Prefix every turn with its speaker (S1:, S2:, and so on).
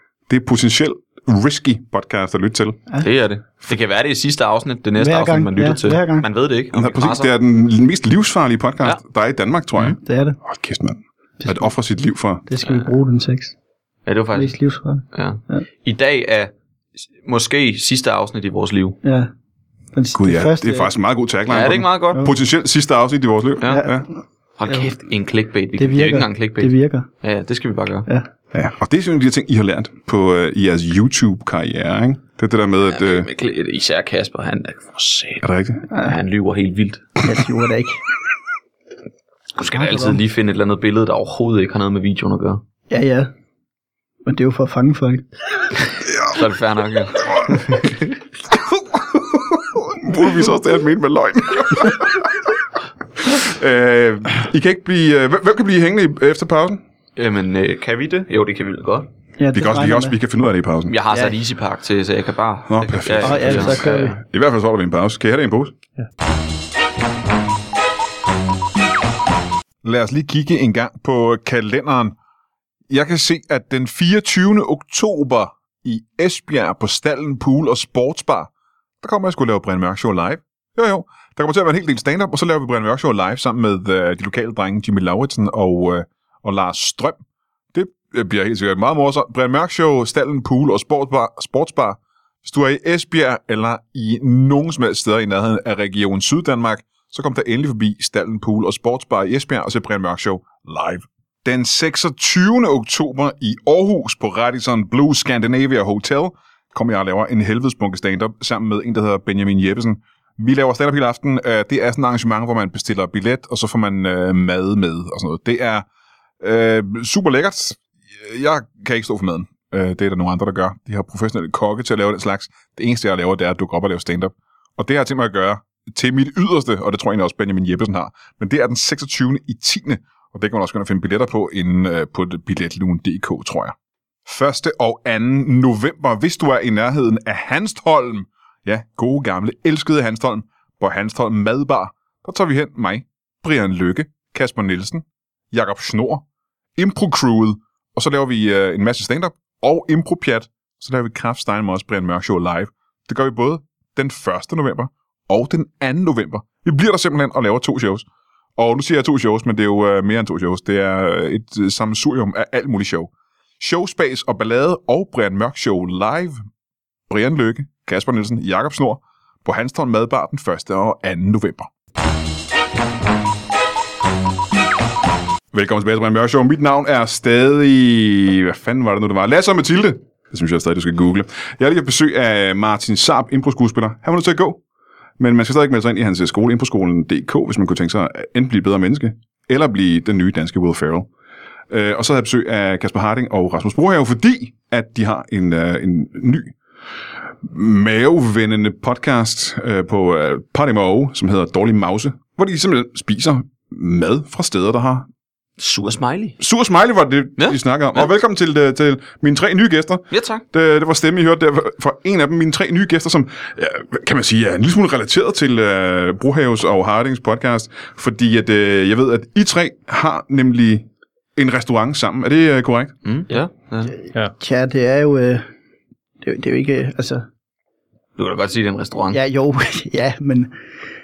S1: det er potentielt risky podcast at lytte til.
S2: Det er det. Det kan være det i sidste afsnit, det næste
S3: Hver gang,
S2: afsnit, man lytter
S3: ja,
S2: til.
S3: hver gang.
S2: Man ved det ikke. om
S1: Okay,
S2: det
S1: Altså, præcis,
S2: passer.
S1: det er den mest livsfarlige
S2: Mm.
S1: podcast, ja. der er i Danmark, tror jeg.
S3: Det er det.
S1: Hold kæft, mand. At ofre sit liv for...
S3: Det skal vi bruge den tekst.
S2: Ja, det var faktisk...
S3: Mest livsfarligt.
S2: Ja.
S3: Ja.
S2: I dag er s- måske sidste afsnit i vores liv.
S3: Ja. Den,
S1: Gud ja, det er faktisk en meget god tagline.
S2: Ja,
S1: på
S2: er det
S1: den.
S2: ikke meget godt?
S3: Jo.
S1: Potentielt sidste afsnit i vores liv.
S2: Ja.
S1: ja.
S2: Hold kæft, en clickbait.
S3: Det
S2: Vi det, det er jo
S3: virker.
S2: ikke engang clickbait.
S3: Det
S2: Det
S3: virker.
S2: ja, ja, det skal vi bare gøre.
S3: Ja.
S1: ja. Og det er sådan en af de ting, I har lært på øh, i jeres YouTube-karriere, ikke? Det er det der med, at... Øh,
S2: Men kli- Især Kasper, han er for sat.
S1: er det rigtigt?
S2: Han lyver helt vildt.
S3: Jeg siger det ikke.
S2: Du skal altid lige finde et eller andet billede, der overhovedet ikke har noget med videoen at gøre.
S3: Ja, ja. Men det er jo for at fange folk.
S2: Så er det fair nok, ja.
S1: Muligvis også det, han mente med løgn. øh, I kan ikke blive... Øh, hvem hvem kan blive hængende i- efter pausen?
S2: Jamen, øh, kan vi det? Jo, det kan vi da godt.
S3: Ja,
S1: Vi kan, også, vi, kan også, vi kan finde ud af det i pausen.
S2: Jeg har
S3: Ja.
S2: sat Easy Park til, så jeg kan bare...
S1: Nå,
S2: jeg kan-
S1: perfekt.
S3: Åh, ja, så kører vi.
S1: I hvert fald så holder vi en pause. Kan I have det i en pose?
S4: Ja.
S1: Lad os lige kigge en gang på kalenderen. Jeg kan se, at den 24. oktober i Esbjerg på Stallen Pool og Sportsbar, der kommer jeg skulle lave Brian Mørk Show live. Jo, jo. Der kommer til at være en hel del stand-up, og så laver vi Brian Mørk Show live sammen med øh, de lokale drenge Jimmy Lauritsen og, øh, og Lars Strøm. Det øh, bliver helt sikkert meget morsomt. Brian Mørk Show, Stallen Pool og Sportsbar, sportsbar hvis du er i Esbjerg eller i nogen som helst steder i nærheden af Region Syddanmark, så kom der endelig forbi Stallen Pool og Sportsbar i Esbjerg og se Brian Mørk Show live. Den 26. oktober i Aarhus på Radisson Blue Scandinavia Hotel kommer jeg og laver en helvedes bunke stand-up sammen med en, der hedder Benjamin Jeppesen. Vi laver stand-up hele aften. Øh, Det er sådan et arrangement, hvor man bestiller billet, og så får man øh, mad med og sådan noget. Det er øh, super lækkert. Jeg kan ikke stå for maden. Øh, det er der nogle andre, der gør. De har professionelle kokke til at lave den slags. Det eneste, jeg laver, det er at dukke op og lave stand-up. Og det har jeg tænkt mig at gøre til mit yderste, og det tror jeg egentlig også Benjamin Jeppesen har. Men det er den 26. i 10. Og det kan man også gå ind og finde billetter på inde øh, på billetluen.dk, tror jeg. 1. og 2. november, hvis du er i nærheden af Hanstholm. Ja, gode gamle, elskede Hanstholm. På Hanstholm Madbar. Der tager vi hen mig, Brian Lykke, Kasper Nielsen, Jakob Schnor, Impro-crewet, og så laver vi øh, en masse stand-up og impropjat. Så laver vi Kraftstein også Brian Mørk Show live. Det gør vi både den 1. november og den 2. november. Vi bliver der simpelthen og laver to shows. Og nu siger jeg to shows, men det er jo øh, mere end to shows. Det er øh, et øh, sammensurium af alt muligt show. Showspace og Ballade og Brian Mørk Show live. Brian Løkke, Kasper Nielsen, Jakob Snor på Hanstholm Madbar den 1. og 2. november. Velkommen tilbage til Brian Mørk Show. Mit navn er stadig... Hvad fanden var det nu, det var? Lasse og Mathilde. Det synes jeg stadig, du skal google. Jeg har lige haft besøg af Martin Saab, impro-skuespiller. Han var nødt til at gå. Men man skal stadig melde sig ind i hans øh, skole, improskolen.dk, hvis man kunne tænke sig at enten blive bedre menneske, eller blive den nye danske Will Ferrell. Øh, og så havde jeg besøg af Kasper Harding og Rasmus Brohave, fordi at de har en, øh, en ny mavevendende podcast øh, på øh, Podimo, som hedder Dårlig Mause, hvor de simpelthen spiser mad fra steder, der har
S2: Sur smiley.
S1: Sur Smiley var det, ja.
S2: Ja.
S1: vi snakker om. Ja.
S2: Ja.
S1: Og velkommen til, øh, til mine tre nye gæster.
S2: Ja, tak.
S1: Det, det var stemme, I hørte der fra en af dem. Mine tre nye gæster, som ja, kan man sige er en lille smule relateret til øh, Brohaves og Hardings podcast. Fordi at, øh, jeg ved, at I tre har nemlig en restaurant sammen. Er det øh, korrekt?
S2: Mm, ja. ja.
S3: Tja, det er jo... Øh, det, er jo- det er jo ikke... øh, Altså,
S2: Du kan da godt sige, det er en restaurant.
S3: ja, jo, ja, men